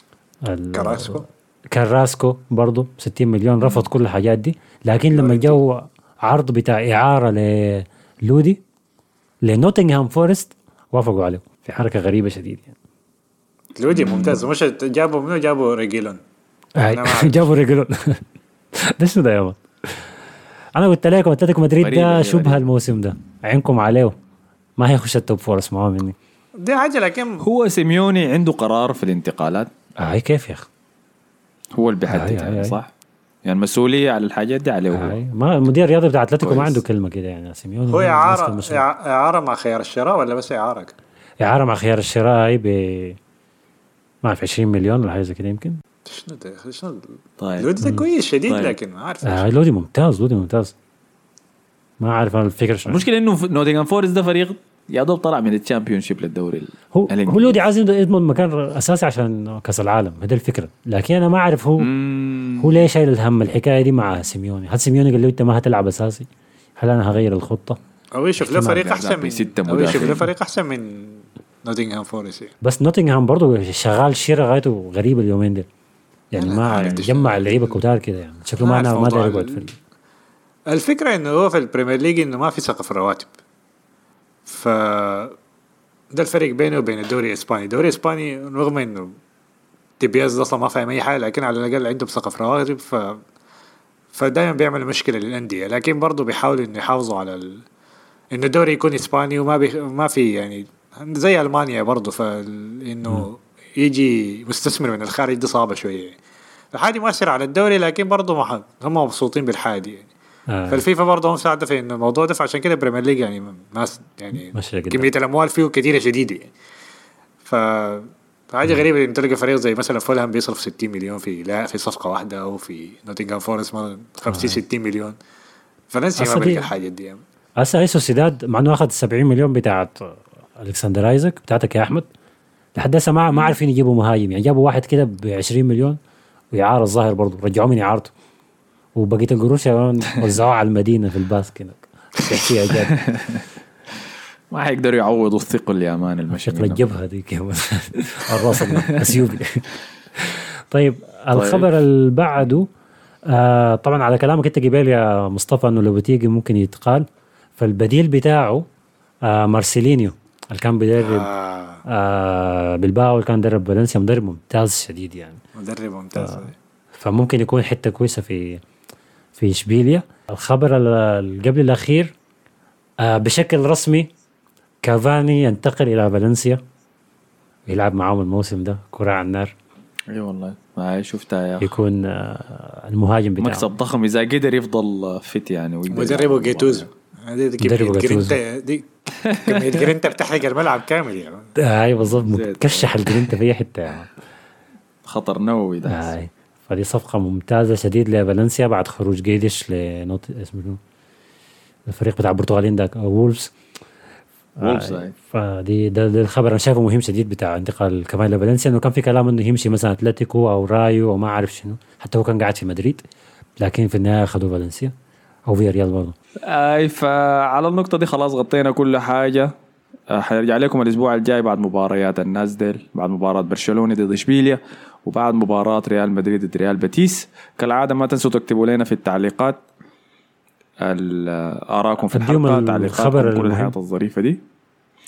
ال- كراسكو كراسكو برضه 60 مليون رفض كل الحاجات دي. لكن لما جو عرض بتاع إعارة للودي لنوتنغهام فورست وافقوا عليه في حركة غريبة شديد يعني الودي ممتاز مش جابوا منو جابوا ريجيلون. جابوا رجلون ده شنو ده يا مان أنا قلت لكم اتلتيكو مدريد ده دي شبه غريبة. الموسم ده عينكم عليه ما هيخش التوب فور اسمعوا مني دي حاجة لكن هو سيميوني عنده قرار في الانتقالات هاي كيف يا أخي هو اللي بيحدد يعني. صح? يعني المسؤوليه على الحاجات دي عليه هو. هاي ما المدير الرياضي بتاع اتلتيكو ما. عنده كلمة كده يعني سيميوني هو اعاره إعارة مع خيار الشراء ولا بس إعارة؟ إعارة مع خيار الشراء هاي ب ما أعرف 20 مليون ولا حاجة زي كده يمكن. شنو ده شنو؟ طيب. الودي ده كويس شديد طيب. لكن ما أعرف. آه لودي ممتاز لودي ممتاز. ما عارف أنا الفكرة شنو. المشكلة إنه نوتنغهام فورست ده فريق يا دوب طلع من الشامبيون شيب للدوري هو الإنجليزي. هو لودي عايز يضمن مكان أساسي عشان كأس العالم. هذه الفكرة. لكن أنا ما أعرف هو مم. هو ليه شايل الهم الحكاية دي مع سيميوني؟ هل سيميوني قال له أنت ما هتلعب أساسي؟ هل أنا هغير الخطة؟ أو يشوف له فريق أحسن من بستة أو يشوف له. فريق أحسن من نوتنغهام فورست. بس نوتنغهام برضه شغال شيره غايته غريب اليومين دول يعني ما جمع شغال. لعيبه كتار كده يعني. شكله ما ما داير يقعد في ال- الفكرة إنه هو في البريمير ليج إنه ما في سقف رواتب. ف ده الفرق بينه وبين الدوري الإسباني. الدوري الإسباني رغم إنه تي بي اس أصلا ما فاهم أي حاجة لكن على الأقل عندهم سقف رواتب ف فدائما بيعمل مشكلة للأندية. لكن برضه بيحاولوا إنه يحافظوا على ال... إنه الدوري يكون إسباني وما بي... ما في يعني زي ألمانيا برضه فانه يجي مستثمر من الخارج دي صعبة شوية. الحاجة مؤثره على الدوري لكن برضه ما هم مبسوطين بالحاجة دي يعني آه. فالفيفا برضه مساعدة في إنه الموضوع ده فعشان كده البريمير ليج يعني ناس يعني. كمية الأموال فيه كثيرة شديدة. يعني ف حاجة غريبة إنه تلقى فريق زي مثلا فولهام بيصرف 60 مليون في لا في صفقة واحدة أو في نوتنغهام فورست مثلا 50 60 مليون. فنسي ما بلقى دي- الحاجات دي. يعني. هسه هي سوسيداد مع إنه أخذ 70 مليون بتاعت ألكسندر ايزك بتاعتك يا أحمد. لحد هسه ما ما عارفين يجيبوا مهاجم يعني جابوا واحد كده ب 20 مليون وإعارة الظاهر برضه رجعوه من إعارته. وبقيه القروش وزعوها على المدينة في الباسك هناك تحكي جد. ما حيقدروا يعوضوا الثقل يا مان المشي شكل. الجبهة دي كمان الرأس الأثيوبي. طيب الخبر اللي بعده آه طبعا على كلامك أنت قبل يا مصطفى إنه لو بتيجي ممكن يتقال فالبديل بتاعه آه مارسيلينيو. اللي كان بيدرب آه. آه بالباو اللي كان درب فالنسيا مدرب ممتاز شديد يعني. مدرب ممتاز فممكن يكون حتة كويسة في في إشبيليا. الخبر قبل الأخير آه بشكل رسمي كافاني ينتقل إلى فالنسيا يلعب معاهم الموسم ده كرة على النار. إي والله. ما شفتها يا أخي. يكون آه المهاجم بتاعه مكسب ضخم إذا قدر يفضل فت يعني. يلعب جيتوزو. هذه كمية. جرينتا دي كمية جرينتا بتحرق الملعب كامل يعني آه هاي بالضبط زيت. مكشح الجرينتا في أي حتة يعني. خطر نووي ده هاي فدي صفقة ممتازة شديد لفالنسيا بعد خروج جيدش لنوت اسمه شنو؟ الفريق بتاع البرتغاليين ده وولفز وولفز آه،. فدي ده, ده الخبر أنا شايفه مهم شديد بتاع انتقال كمان لفالنسيا إنه كان في كلام إنه يمشي مثلا أتلتيكو أو رايو أو ما أعرف شنو حتى هو كان قاعد في مدريد لكن في النهاية اخذوا فالنسيا أو في ريال برضه أي فعلى النقطة دي خلاص غطينا كل حاجة. آه، حنرجع لكم الأسبوع الجاي بعد مباريات الناس ديل بعد مباراة برشلونة ضد إشبيليا وبعد مباراة ريال مدريد ضد ريال بيتيس. كالعادة ما تنسوا تكتبوا لنا في التعليقات ال- آراءكم في الخبر تعليقاتكم كل المهم. الحاجات الظريفة دي.